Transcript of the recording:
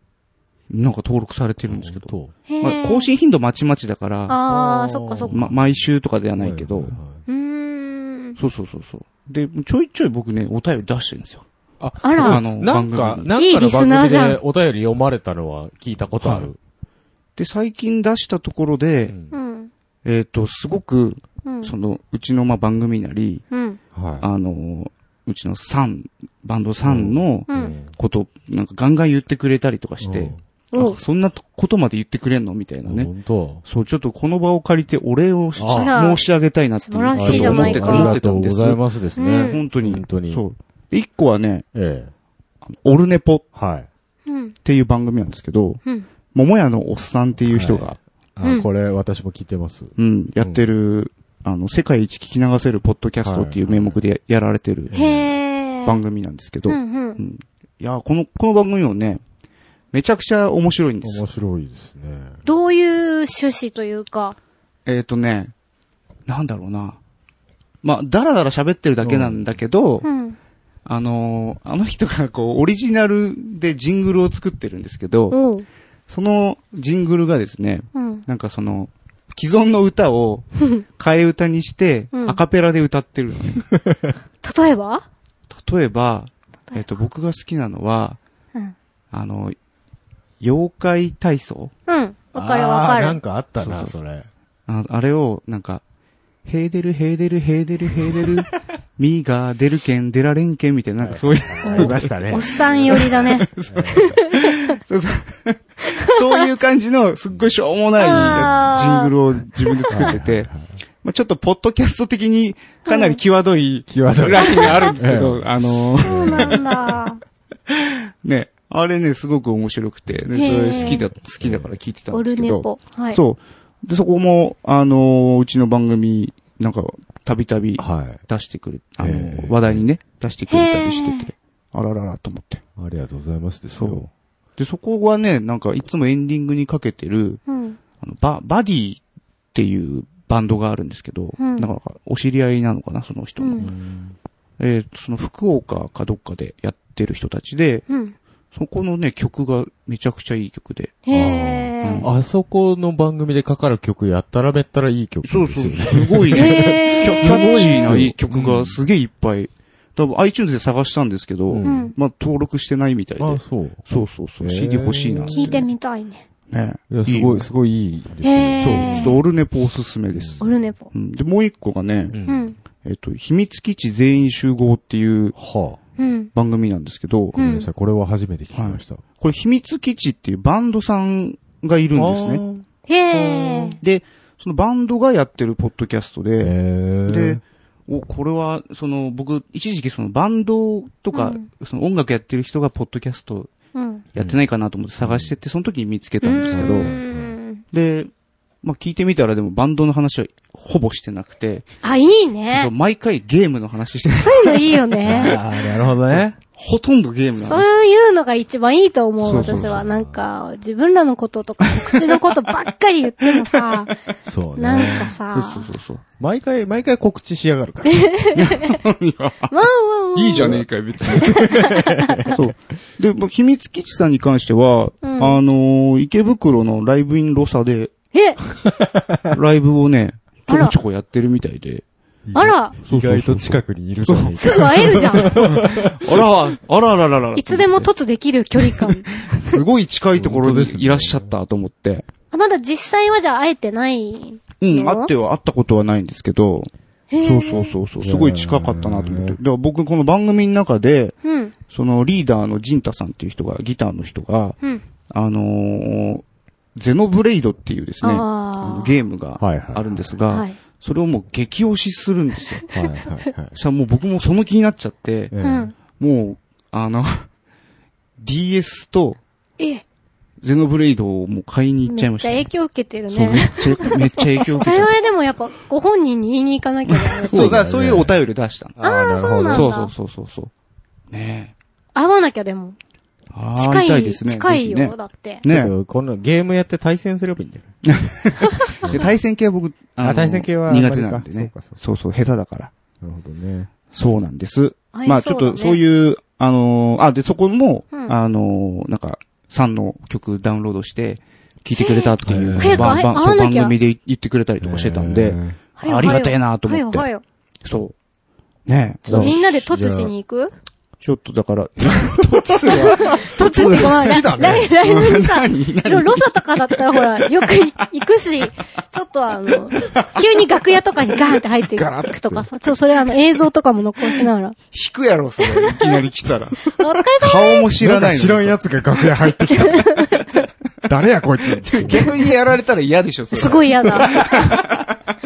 なんか登録されてるんですけど、と。へまあー更新頻度まちまちだから、ああーあ、そっかそっか。ま、毎週とかではないけど、はいはいはいうーん。そうそうそうそう。で、ちょいちょい僕ね、お便り出してるんですよ。あらあ。の、なんか番、組なんいいかのリスナ番ーじゃ組んでお便り読まれたのは聞いたことある。で、最近出したところうで、んうん。えっと、すごく、うん。その、うちの、まあ、番組なり、うん。はあの、うちのサン、バンドサンのい。う。うんんこと、なんかガンガン言ってくれたりとかして、おあそんなことまで言ってくれんのみたいなね。本当。そう、ちょっとこの場を借りてお礼をしあら申し上げたいなっていう素晴らちしいじょゃっと思なっいてかた、思ってたんです。ありがとうございますですうんね。本当に。本当にそう。で一個はね、ええ。あのオルネポはい。うん。うん。ていう番組なんですけど、うん。桃屋のおっさんっていう人が、あ、うんこれ私も聞いてます。うん、やってる、あの、世界一聞き流せるポッドキャストっていう名目でややられてるへー。番組なんですけど、ういんうん。や、この、この番組もね、めちゃくちゃ面白いんです面。白いですね。どういう趣旨というか。えっ、とね、なんだろうな。まあ、だらだら喋ってるだけなんだけど、うん。あのーあの人がこう、オリジナルでジングルを作ってるんですけど、おう。そのジングルがですね、うん。なんかその、既存の歌 を替え歌にして、うんアカペラで歌ってるのね。例えば例えば、えっ、と、僕が好きなのは、うん。あの、妖怪体操うん。わかるあーわかなんる。かあったな、そそれ。ああれを、なんか、ヘーデル、ヘーデル、ヘーデル、ヘーデ ル、ミーガー、デルケン、デラレンケンみたいな、なんかそういう、ありましたねおっ。さん寄りだね。そうそうそういう感じの、すっごいしょうもあないージングルを自分で作ってて、まあちょっとポッドキャスト的にかなり際どい際どいラインがあるんですけ ど、あのーそうなんだ。ね、あれね、すごく面白くて、ね、それ好きだ、好きだから聞いてたんオでルすけネど、ポ。はい。そう。で、そこも、あのーうちの番組、なんか、たびたびはい。出してくれ、あのーへー話題にね、出してくれたりしてへて、あらららと思って。ありがとうございますですそうよ。で、そこはね、なんか、いつもエンディングにかけてる、うん。あの、バ、バディっていうバンドがあるんですけど、うんなんか、お知り合いなのかな、その人の。うんえーその福岡かどっかでやってる人たちで、うん。そこのね、曲がめちゃくちゃいい曲で。へー。あそこの番組でかかる曲やったらめったらいい曲ですそようね。そう、すごい、キャへーキャッチーないい曲がすげえいっぱい。多分 iTunes で探したんですけど、うんうん。まあ登録してないみたいで。あ、そう。そうそうそう、へー CD 欲しいなって。聞いてみたいね。ね。いや、すごい、そすごいいいですへね。う、ーちょっとオルネポおすすめです。オルネポ。うんで、もう一個がね、う。うんん。えっと、秘密基地全員集合っていうはあ。うん。番組なんですけど、ごめんなさい、これは初めて聞きました。これ秘密基地っていうバンドさんがいるんですね。ね。へー。で、そのバンドがやってるポッドキャストへで、ー で、、お、これは、その、僕、一時期そのバンドとか、うんその音楽やってる人がポッドキャストうん。やってないかなと思って探してって、その時に見つけたんですけど、うーんで、まあ聞いてみたらでもバンドの話はほぼしてなくて、あ、いいそうね。毎回ゲームの話してる、 そういうのいいよね。ああ、なるほどね。ほとんどゲームのそ話。ういうのが一番いいと思う、そうそう私そうは。なんか、自分らのこととか、口のことばっかり言ってもさ、そうなんかね。さそう、そうそうそう。毎回、毎回告知しやがるから。ワンワンワン。いいじゃねえかよ、別に。 そう。で、まあ秘密基地さんに関しては、うんあのー池袋のライブインロサで、え、ライブをね、ちょ あらこちょこやってるみたいで。あら、意外と近くにいるじゃないか。すぐ会え るじゃん。あら、あららららら。いつでも突できる距離感。すごい近いところ本当にですねいらっしゃったと思って。あまだ実際はじゃあ会えてない。うん、あっては、あったことはないんですけど、へーそうそうそうそう、すごい近かったなと思って。へだから僕、この番組の中で、うん、そのリーダーのジンタさんっていう人が、ギターの人が、うん。あのーゼノブレイドっていうですね、あーあのゲームがはいはいあるんですが、はい。それをもう激推しするんですよ。 はいはいはい。そしたらもう僕もその気になっちゃっえて、うえん。もう、あの、DS とえ、ゼノブレイドをもう買いに行っちゃいめっましちたゃね、影響受けてるそう、めね。っちゃ、めっちゃ影響受 そけちれゃっはでもやっぱ、ご本人に言いに行かなきゃいけなた。。い そう、だからそそううだいよねうお便り出したの。ああ、なるそうほなんだど。そうそうそうそうそう。ね会わなきゃでも。え。あー近会たい、ですね。近いよ、ぜひねだって。ちょねっとこのゲームやって対戦すればいいんじゃないえ。で対戦系は僕、のあ対戦系は苦手なんであねまりかそうかそう。かそうそう、下手だから。なるほどね。そうなんです。はいまあちそょうっだねとそういう、あのーあ、で、そこも、うんあのーなんか、さんの曲ダウンロードして、聴いてくれたっていう、へえばん早くばん会そうわな番きゃ組で言ってくれたりとかしてたんええで、はよありがたいなと思ってはよそう。ねえはよ。みんなでじゃあ突しに行くちょっとだから、 突は、突っていうか、まあ、ラライライブに さ、ロロサとかだったらほら、よくい行くし、ちょっと あの、急に楽屋とかにガーンって入っていガラッくとかさ、ちょ、それあの映像とかも残しな がら。引くやろ、それ。いきなり来 たら。お疲れ様顔も知らないのに。知らんやつが楽屋入って きた。誰やこいつ。逆にやられたら嫌でしょ、それ。すごい嫌だ。